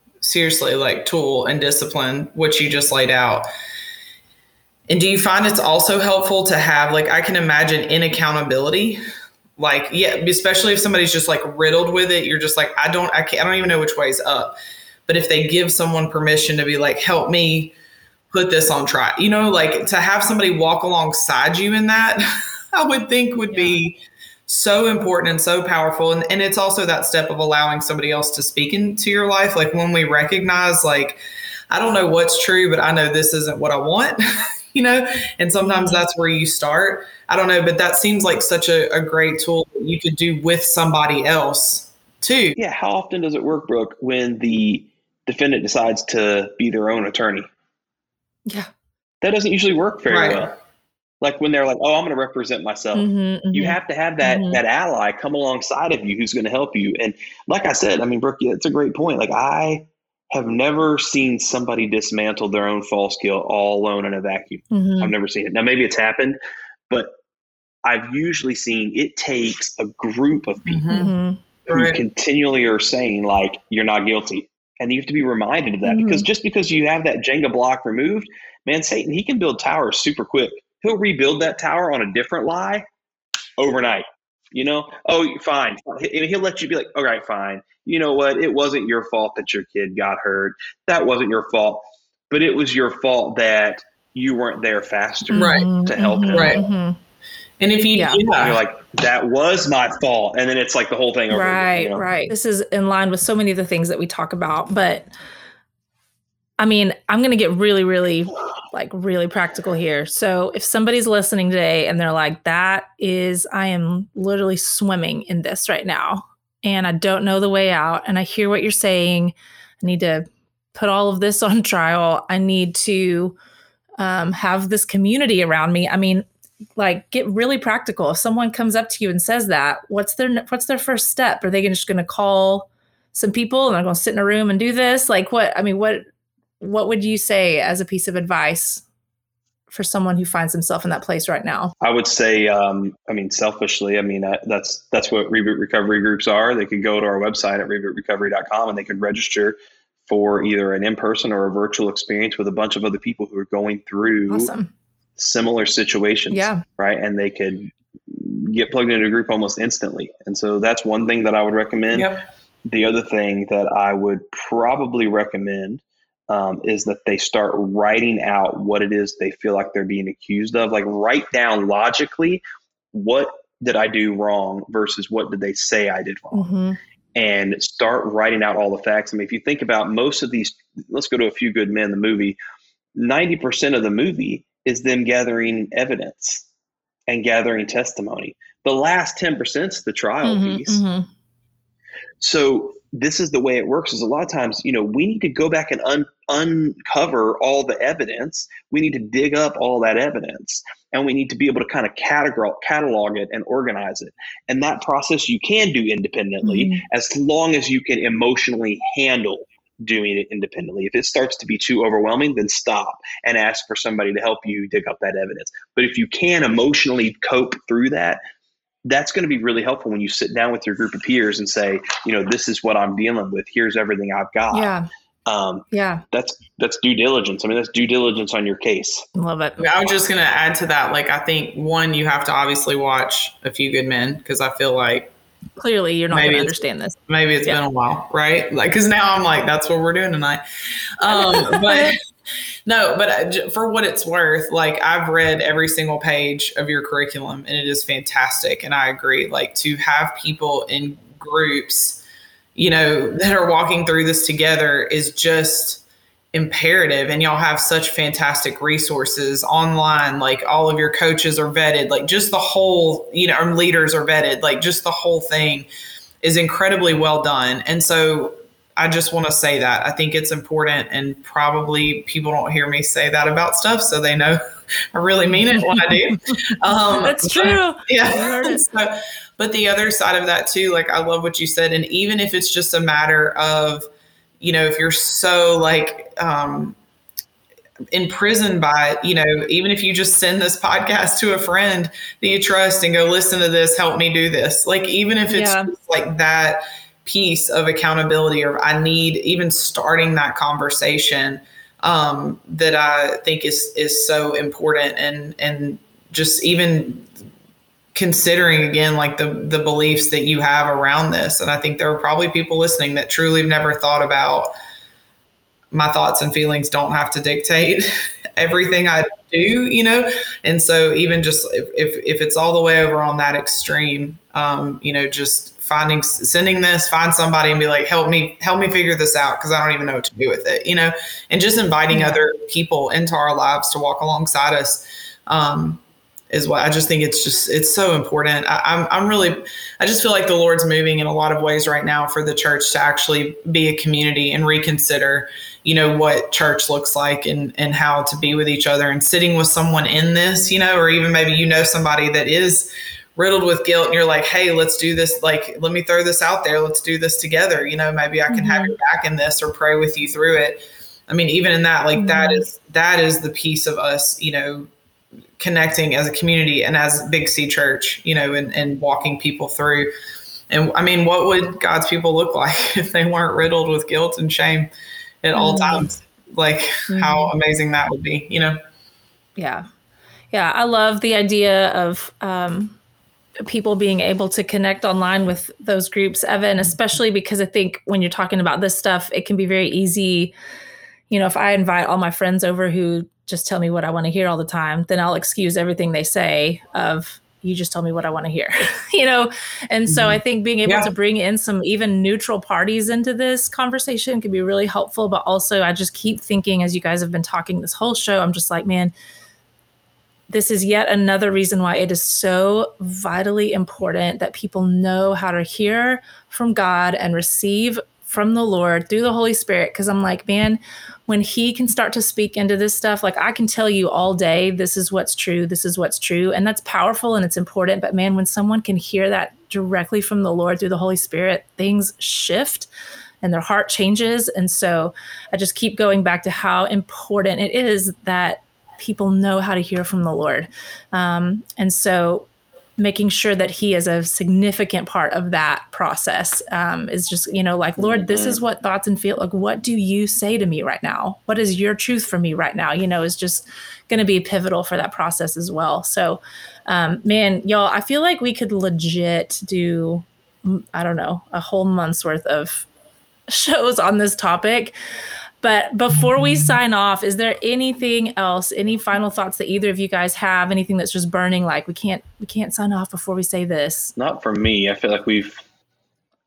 seriously like tool and discipline, which you just laid out. And do you find it's also helpful to have like I can imagine in accountability? Like, yeah, especially if somebody's just like riddled with it, you're just like, I don't, I can't, I don't even know which way's up. But if they give someone permission to be like, help me put this on trial, you know, like to have somebody walk alongside you in that, I would think would yeah. be so important and so powerful. And, and it's also that step of allowing somebody else to speak into your life. Like when we recognize, like, I don't know what's true, but I know this isn't what I want, you know? And sometimes mm-hmm. that's where you start. I don't know, but that seems like such a, a great tool that you could do with somebody else too. Yeah. How often does it work, Brooke, when the defendant decides to be their own attorney? Yeah. That doesn't usually work very right. well like when they're like, "Oh, I'm going to represent myself." Mm-hmm, mm-hmm. You have to have that mm-hmm. that ally come alongside of you who's going to help you. And like I said, I mean, Brooke, it's a great point. Like I have never seen somebody dismantle their own false guilt all alone in a vacuum. Mm-hmm. I've never seen it. Now maybe it's happened, but I've usually seen it takes a group of people mm-hmm. who right. continually are saying like, "You're not guilty." And you have to be reminded of that because mm-hmm. just because you have that Jenga block removed, man, Satan, he can build towers super quick he'll rebuild that tower on a different lie overnight. You know, oh, fine. He'll let you be like, all right, fine. You know what? It wasn't your fault that your kid got hurt. That wasn't your fault, but it was your fault that you weren't there faster right. to help mm-hmm. him. Right. Mm-hmm. And if you, yeah. yeah. you're like, that was my fault. And then it's like the whole thing over. Right, again, you know? right. This is in line with so many of the things that we talk about. But I mean, I'm going to get really, really like really practical here. So if somebody's listening today and they're like, that is, I am literally swimming in this right now and I don't know the way out. And I hear what you're saying. I need to put all of this on trial. I need to um, have this community around me. I mean, like get really practical. If someone comes up to you and says that, what's their what's their first step? Are they just going to call some people and they're going to sit in a room and do this? Like what? I mean, what what would you say as a piece of advice for someone who finds himself in that place right now? I would say, um, I mean, selfishly, I mean, uh, that's that's what reboot recovery groups are. They could go to our website at rebootrecovery.com and they could register for either an in-person or a virtual experience with a bunch of other people who are going through awesome. similar situations. Yeah. Right. And they could get plugged into a group almost instantly. And so that's one thing that I would recommend. Yep. The other thing that I would probably recommend um, is that they start writing out what it is they feel like they're being accused of. Like write down logically what did I do wrong versus what did they say I did wrong. Mm-hmm. And start writing out all the facts. I mean, if you think about most of these, let's go to a few good men, the movie, 90% of the movie is them gathering evidence and gathering testimony. The last 10% is the trial mm-hmm, piece. Mm-hmm. So this is the way it works is a lot of times you know we need to go back and un- uncover all the evidence we need to dig up all that evidence and we need to be able to kind of catalog, catalog it and organize it and that process you can do independently mm-hmm. as long as you can emotionally handle doing it independently if it starts to be too overwhelming then stop and ask for somebody to help you dig up that evidence but if you can emotionally cope through that that's going to be really helpful when you sit down with your group of peers and say, you know, this is what I'm dealing with. Here's everything I've got. Yeah. Um, yeah. That's that's due diligence. I mean, that's due diligence on your case. Love it. I was just going to add to that. Like, I think one, you have to obviously watch A Few Good Men because I feel like clearly you're not going to understand this. Maybe it's yeah. been a while, right? Like, because now I'm like, that's what we're doing tonight. Um, but no, but uh, for what it's worth, like I've read every single page of your curriculum and it is fantastic. And I agree, like to have people in groups, you know, that are walking through this together is just imperative. And y'all have such fantastic resources online. Like all of your coaches are vetted, like just the whole, you know, leaders are vetted, like just the whole thing is incredibly well done. And so I just want to say that. I think it's important, and probably people don't hear me say that about stuff, so they know I really mean it when I do. Um, That's true. Yeah. so, but the other side of that, too, like I love what you said. And even if it's just a matter of, you know, if you're so like, um, imprisoned by you know even if you just send this podcast to a friend that you trust and go listen to this help me do this like even if it's yeah. like that piece of accountability or I need even starting that conversation um, that I think is is so important and and just even considering again like the the beliefs that you have around this and I think there are probably people listening that truly have never thought about my thoughts and feelings don't have to dictate everything I do, you know? And so even just if, if, if it's all the way over on that extreme, um, you know, just finding, sending this, find somebody and be like, help me, help me figure this out. Cause I don't even know what to do with it, you know, and just inviting yeah. other people into our lives to walk alongside us. Um, is what I just think it's just it's so important. I, I'm I'm really I just feel like the Lord's moving in a lot of ways right now for the church to actually be a community and reconsider, you know, what church looks like and and how to be with each other and sitting with someone in this, you know, or even maybe you know somebody that is riddled with guilt and you're like, hey, let's do this. Like, let me throw this out there. Let's do this together. You know, maybe I can mm-hmm. have your back in this or pray with you through it. I mean, even in that, like mm-hmm. that is that is the piece of us, you know, connecting as a community and as Big C Church, you know, and, and walking people through. And I mean, what would God's people look like if they weren't riddled with guilt and shame at mm-hmm. all times? Like, mm-hmm. how amazing that would be, you know? Yeah. Yeah. I love the idea of, um, people being able to connect online with those groups, Evan, especially because I think when you're talking about this stuff, it can be very easy. You know, if I invite all my friends over who just tell me what I want to hear all the time, then I'll excuse everything they say of you just tell me what I want to hear, you know? And so mm-hmm. I think being able yeah. to bring in some even neutral parties into this conversation can be really helpful. But also, I just keep thinking as you guys have been talking this whole show, I'm just like, man, this is yet another reason why it is so vitally important that people know how to hear from God and receive from the Lord through the Holy Spirit. Cause I'm like, man, when He can start to speak into this stuff, like I can tell you all day, this is what's true, this is what's true. And that's powerful and it's important. But man, when someone can hear that directly from the Lord through the Holy Spirit, things shift and their heart changes. And so I just keep going back to how important it is that people know how to hear from the Lord. Um, and so making sure that he is a significant part of that process um, is just you know like lord this is mm-hmm. what thoughts and feel like what do you say to me right now? What is your truth for me right now? You know is just going to be pivotal for that process as well. So um, man y'all i feel like we could legit do i don't know a whole month's worth of shows on this topic but before we sign off, is there anything else? Any final thoughts that either of you guys have? Anything that's just burning? Like we can't we can't sign off before we say this. Not for me. I feel like we've